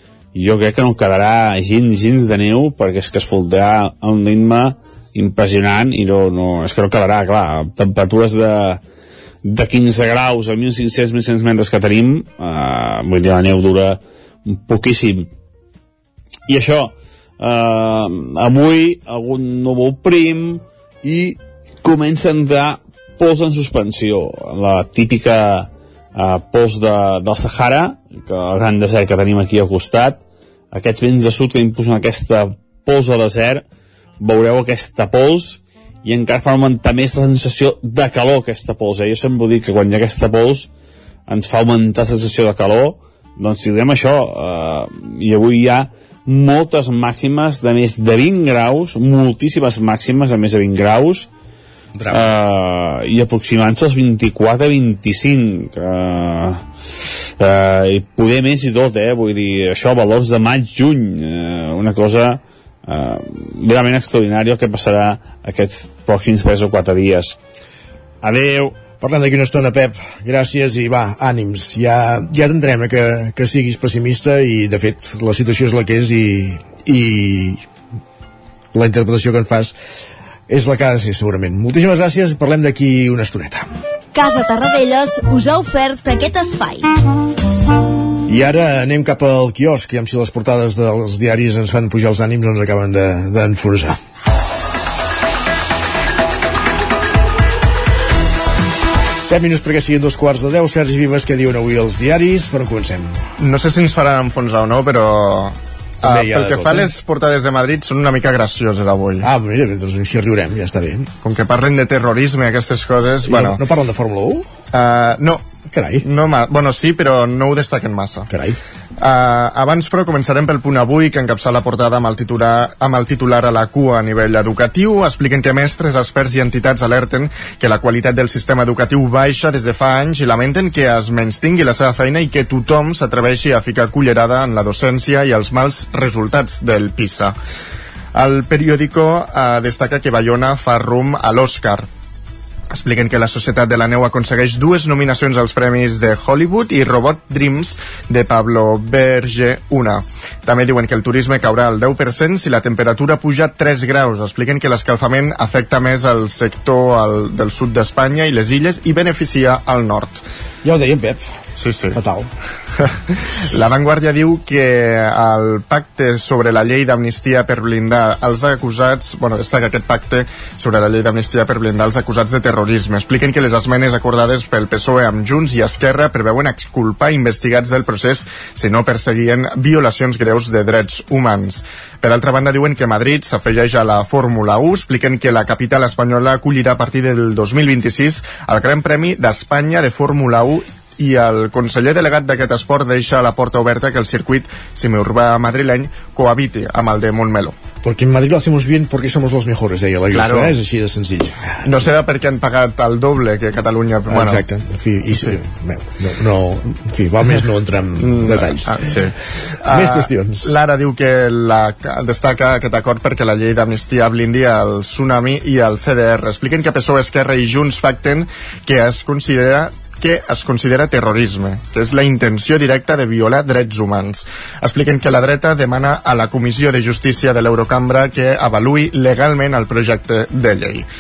jo crec que no quedarà gens, gens de neu, perquè és que es fondrà a un ritme impressionant i no, no, és que no quedarà, clar, temperatures de, de 15 graus a 1.500-1.600 metres que tenim, eh, vull dir, la neu dura poquíssim. I això, eh, avui algun núvol prim i comença a entrar pols en suspensió, la típica eh, pols de, del Sahara, que el gran desert que tenim aquí al costat, aquests vents de sud que impulsen aquesta pols de desert, veureu aquesta pols i encara fa augmentar més la sensació de calor aquesta pols. Eh? Jo sempre dic que quan hi ha aquesta pols ens fa augmentar la sensació de calor, doncs si direm això, eh, i avui hi ha moltes màximes de més de 20 graus, moltíssimes màximes de més de 20 graus, uh, i aproximant-se als 24-25 uh, uh, i poder més i tot eh? vull dir, això valors de maig-juny uh, una cosa uh, realment extraordinària el que passarà aquests pròxims 3 o 4 dies adeu Parlem d'aquí una estona, Pep. Gràcies i va, ànims. Ja, ja t'entrem que, que siguis pessimista i, de fet, la situació és la que és i, i la interpretació que en fas és la que ha de ser, segurament. Moltíssimes gràcies. Parlem d'aquí una estoneta. Casa Tarradellas us ha ofert aquest espai. I ara anem cap al quiosc i amb si les portades dels diaris ens fan pujar els ànims o ens acaben d'enforjar. De, 7 minuts perquè siguin dos quarts de 10. Sergi Vives, què diuen avui els diaris? Per on comencem? No sé si ens faran enfonsar o no, però... Uh, pel que tot, fa a eh? les portades de Madrid són una mica gracioses avui. Ah, mira, doncs així riurem, ja està bé. Com que parlen de terrorisme i aquestes coses, I bueno... no, no parlen de Fórmula 1? Uh, no. Carai. No, bueno, sí, però no ho destaquen massa. Carai. Uh, abans, però, començarem pel punt avui, que encapçala la portada amb el, titular, amb el titular a la cua a nivell educatiu. Expliquen que mestres, experts i entitats alerten que la qualitat del sistema educatiu baixa des de fa anys i lamenten que es menystingui la seva feina i que tothom s'atreveixi a ficar cullerada en la docència i els mals resultats del PISA. El periòdico eh, destaca que Bayona fa rum a l'Oscar expliquen que la Societat de la Neu aconsegueix dues nominacions als Premis de Hollywood i Robot Dreams de Pablo Berge una. També diuen que el turisme caurà al 10% si la temperatura puja 3 graus. Expliquen que l'escalfament afecta més el sector al, del sud d'Espanya i les illes i beneficia al nord. Ja ho dèiem, Pep. Sí, sí. Fatal. La Vanguardia diu que el pacte sobre la llei d'amnistia per blindar els acusats, bueno, destaca aquest pacte sobre la llei d'amnistia per blindar els acusats de terrorisme. Expliquen que les esmenes acordades pel PSOE amb Junts i Esquerra preveuen exculpar investigats del procés si no perseguien violacions greus de drets humans. Per altra banda, diuen que Madrid s'afegeix a la Fórmula 1, expliquen que la capital espanyola acollirà a partir del 2026 el Gran Premi d'Espanya de Fórmula 1 i el conseller delegat d'aquest esport deixa la porta oberta que el circuit semiurbà madrileny cohabiti amb el de Montmeló. Porque en Madrid lo hacemos bien porque somos los mejores, deia la Claro. claro. és així de senzill. No serà perquè han pagat el doble que Catalunya. Bueno, Exacte, en fi, i, sí. no, no, en fi, val més no entrar en detalls. Ah, sí. Més qüestions. Lara diu que la, destaca aquest acord perquè la llei d'amnistia blindi el Tsunami i el CDR. Expliquen que PSOE, Esquerra i Junts pacten que es considera que es considera terrorisme, que és la intenció directa de violar drets humans. Expliquen que la dreta demana a la Comissió de Justícia de l'Eurocambra que avaluï legalment el projecte de llei.